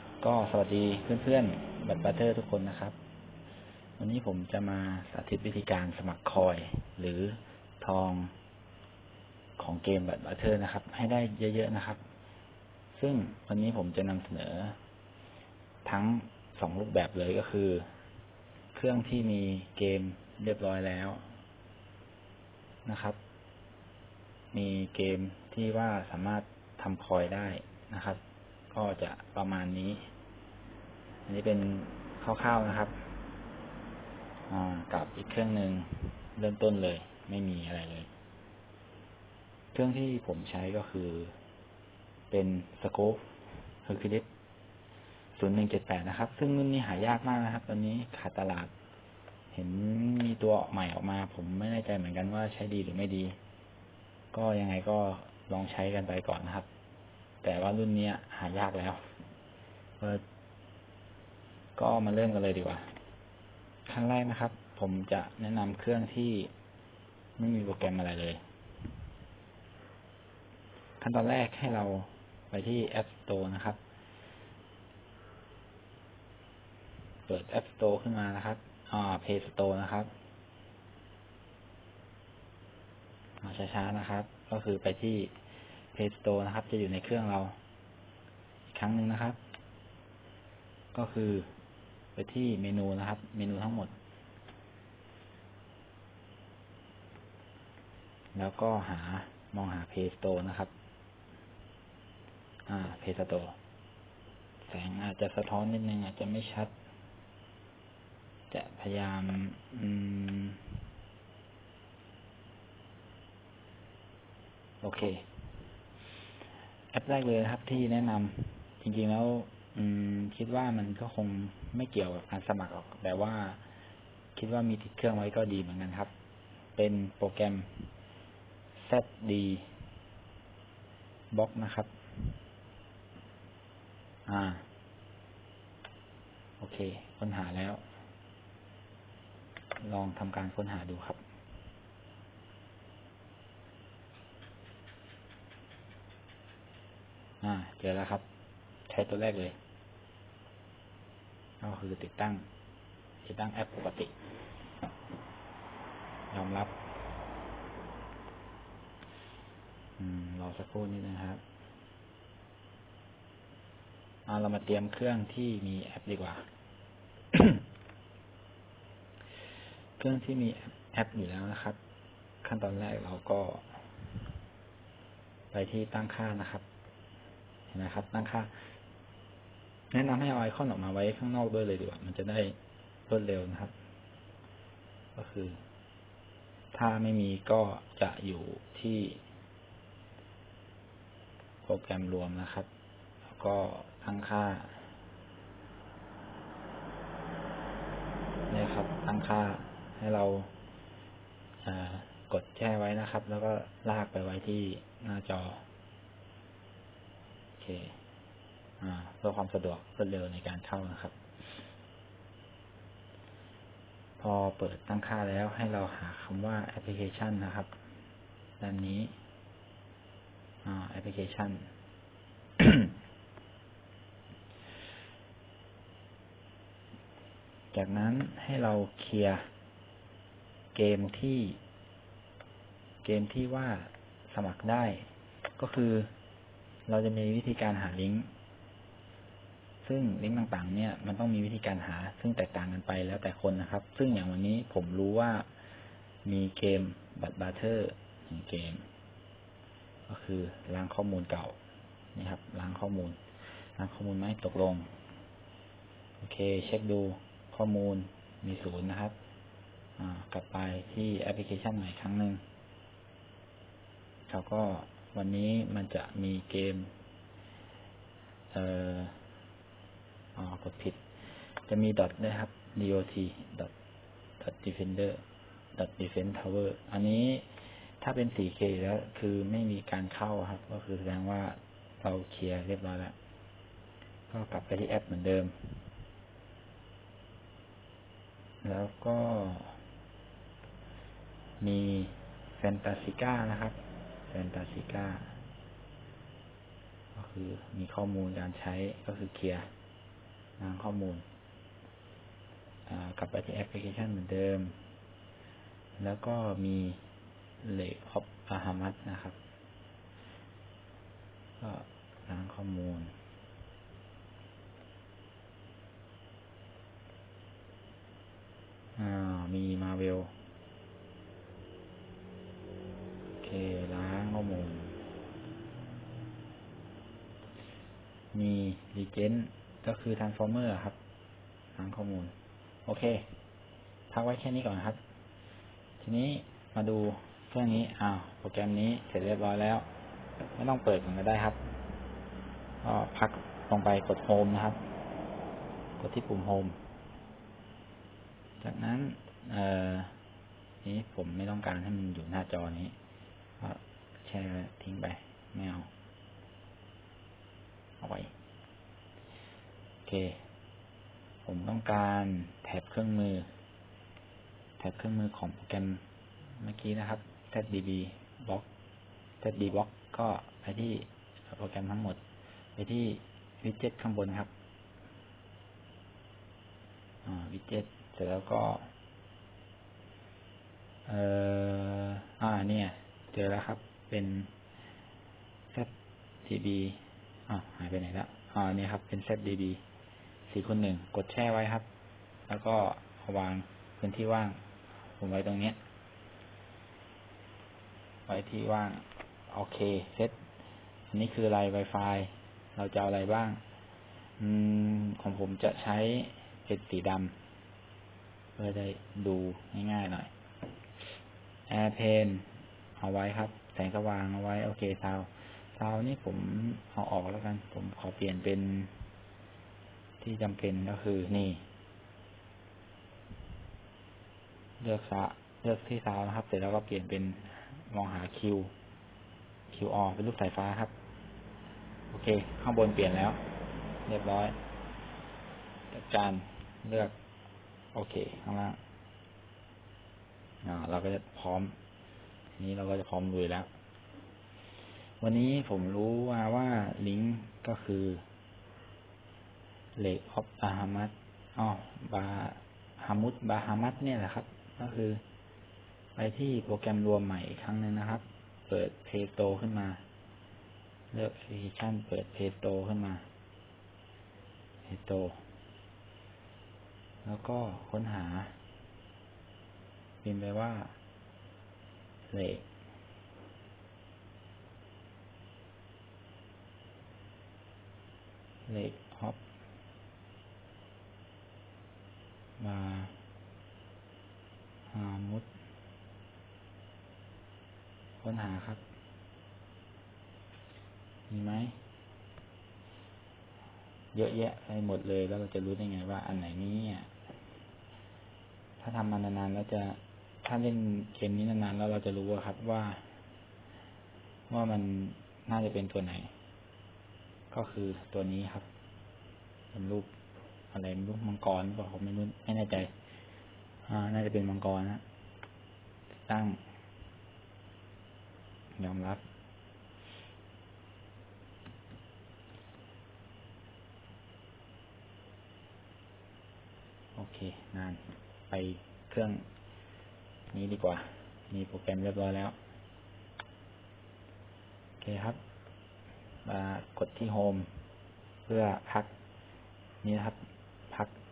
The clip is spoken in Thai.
ก็สวัสดีเพื่อนๆ บัตรบัตเตอร์ทุกคนนะครับ วันนี้ผมจะมาสาธิตวิธีการสมัครคอย หรือทองของเกมบัตรบัตเตอร์นะครับ ให้ได้เยอะๆนะครับ ซึ่งวันนี้ผมจะนำเสนอ ทั้งสองรูปแบบเลยก็คือ เครื่องที่มีเกมเรียบร้อยแล้วนะครับ มีเกม ที่ว่าสามารถทำคอยได้นะครับ ก็จะประมาณนี้ อันนี้เป็นคร่าวๆนะครับกับอีกเครื่องหนึ่งเริ่มต้นเลย ไม่มีอะไรเลย เครื่องที่ผมใช้ก็คือ เป็นสโคปเฮอร์คิลิสศูนย์หนึ่งเจ็ดแปดนะครับ ซึ่งรุ่นนี้หายากมากนะครับ ตอนนี้ขาดตลาด เห็นมีตัวใหม่ออกมา ผมไม่แน่ใจเหมือนกันว่าใช้ดีหรือไม่ดี ก็ยังไงก็ ลองใช้กันไปก่อนนะครับ แต่ว่ารุ่นนี้หายากแล้วก็มาเริ่มกันเลยดีกว่าขั้นแรกนะครับ ผมจะแนะนำเครื่องที่ไม่มีโปรแกรมอะไรเลย ขั้นตอนแรกให้เราไปที่ App Store นะครับ เปิด App Store ขึ้นมานะครับ อ่า Play Store นะครับ ช้าๆนะครับ ก็คือไปที่ Play Store นะครับ จะอยู่ในเครื่องเรา อีกครั้งหนึ่งนะครับ ก็คือไปที่เมนูนะครับ เมนูทั้งหมด แล้วก็หามองหา Play Store นะครับ อ่า Play Store แสงอาจจะสะท้อนนิดนึงอาจจะไม่ชัด จะพยายาม อืม โอเค แอปแรกเลยครับที่แนะนำจริงๆแล้วอืมคิดว่ามันก็คงไม่เกี่ยวกับการสมัครหรอก แต่ว่าคิดว่ามีติดเครื่องไว้ก็ดีเหมือนกันครับ เป็นโปรแกรม ZD Box นะครับ อ่า โอเค ค้นหาแล้ว ลองทำการค้นหาดูครับ อ่า เจอแล้วครับ ใช้ตัวแรกเลยก็คือติดตั้ง ติดตั้งแอปปกติ ยอมรับ อืมรอสักครู่นี้นะครับเอาเรามาเตรียมเครื่องที่มีแอปดีกว่า เครื่องที่มีแอปอยู่แล้วนะครับ ขั้นตอนแรกเราก็ ไปที่ตั้งค่านะครับ นไหมครับ ตั้งค่า แนะนำให้เอาไอคอนออกมาไว้ข้างนอกด้วยเลยดีกว่า มันจะได้รวดเร็วนะครับ ก็คือ ถ้าไม่มีก็จะอยู่ที่โปรแกรมรวมนะครับ แล้วก็ตั้งค่าเนี่ยครับ ตั้งค่าให้เรากดแช่ไว้นะครับ แล้วก็ลากไปไว้ที่หน้าจอ เคเพื่อความสะดวกรวดเร็วในการเข้านะครับ พอเปิดตั้งค่าแล้วให้เราหาคำว่าแอปพลิเคชันนะครับ ด้านนี้แอปพลิเคชันจากนั้นให้เราเคลียร์เกมที่ เกมที่ว่าสมัครได้ ก็คือ เราจะมีวิธีการหาลิงก์ซึ่งลิงก์ต่างๆ เนี่ย มันต้องมีวิธีการหา ซึ่งแตกต่างกันไปแล้วแต่คนนะครับ ซึ่งอย่างวันนี้ผมรู้ว่ามีเกมบัตบาร์เทอร์หนึ่งเกม ก็คือล้างข้อมูลเก่านี่ครับ ล้างข้อมูล ล้างข้อมูลไหมตกลง โอเค เช็คดูข้อมูลมีศูนย์นะครับกลับไปที่แอปพลิเคชันใหม่ครั้งหนึ่งเขาก็ วันนี้มันจะมีเกม เอ่ออ๋อกดผิด จะมีดอทด้ครับ dot dot dot defender dot defense tower อันนี้ถ้าเป็น 4K แล้วคือไม่มีการเข้าครับ ก็คือแสดงว่าเราเคลียร์เรียบร้อยแล้ว ก็กลับไปที่แอปเหมือนเดิม แล้วก็มีแฟนตาซิก้านะครับ แฟนตาซิก้า ก็คือมีข้อมูลการใช้ก็คือเคลียร์ล้างข้อมูลกลับไปที่แอปพลิเคชันเหมือนเดิม แล้วก็มีเลกออฟอาฮามัสนะครับ ก็ล้างข้อมูลมีมาเวล โอเค ล้างข้อมูลมีรีเจนก็คือ transformer ครับล้างข้อมูล โอเค พักไว้แค่นี้ก่อนครับ ทีนี้มาดูเครื่องนี้อ้าวโปรแกรมนี้เสร็จเรียบร้อยแล้ว ไม่ต้องเปิดมันก็ได้ครับก็พักลงไปกดโฮมนะครับ กดที่ปุ่มโฮมจากนั้น เอ่อนี้ผมไม่ต้องการให้มันอยู่หน้าจอนี้ ช่ทิ้งไปไม่เอาเอาไว้โอเค ผมต้องการแท็บเครื่องมือแท็บเครื่องมือของโปรแกรมเมื่อกี้นะครับ zdb box zd box ก็ไปที่โปรแกรมทั้งหมด ไปที่วิดเจ็ตข้างบนครับวิดเจ็ตเสร็จแล้วก็ เอ่ออ่าเนี่ย เจอแล้วครับ เป็น zdb อ่าหายไปไหนแล้วอ่านี่ครับ เป็น zdb สี่คูณหนึ่งกดแช่ไว้ครับ แล้วก็วางพื้นที่ว่าง ผมไว้ตรงนี้ ไว้ที่ว่าง โอเค เซตอันนี้คืออะไร Wi-Fi เราจะเอาอะไรบ้าง อืม ของผมจะใช้เป็นสีดำเพื่อได้ดูง่ายๆหน่อย Airplane เอาไว้ครับ แสงสว่างเอาไว้ โอเคซาวซาวนี่ผมเอาออกแล้วกัน ผมขอเปลี่ยนเป็นที่จำเป็นก็คือนี่ เลือกซะเลือกที่ซาวนะครับ เสร็จแล้วก็เปลี่ยนเป็นมองหาคิวคิวออเป็นรูปสายฟ้าครับ โอเค ข้างบนเปลี่ยนแล้ว เรียบร้อยจัดการเลือก โอเค ข้างล่างเราก็จะพร้อม นี้เราก็จะพร้อมลุยแล้ว วันนี้ผมรู้ว่าว่าลิงก์ก็คือเลกออฟบาฮามัสอ๋อบาฮามุดบาฮามัสเนี่ยแหละครับ ก็คือ ไปที่โปรแกรมรวมใหม่อีกครั้งหนึ่งนะครับ เปิดเพย์โตขึ้นมา เลือกแอปพลิเคชันเปิดเพย์โตขึ้นมาเพโตแล้วก็ค้นหาพิมพ์ไปว่า เลกเลกออฟมาหามุด ค้นหาครับ มีไหม เยอะแยะไปหมดเลยแล้วเราจะรู้ได้ไงว่าอันไหนนี้ถ้าทำมานานๆแล้วจะ ถ้าเล่นเกมนี้นานๆแล้วเราจะรู้ครับว่า ว่ามันน่าจะเป็นตัวไหน ก็คือตัวนี้ครับ เป็นรูปอะไรรูปมังกรหรือเปล่าผมไม่รู้ไม่แน่ใจ อ่า น่าจะเป็นมังกรนะตั้ง ยอมรับโอเคงานไปเครื่อง นี้ดีกว่า มีโปรแกรมเรียบร้อยแล้ว โอเคครับ มากดที่โฮมเพื่อพัก นี่นะครับ พัก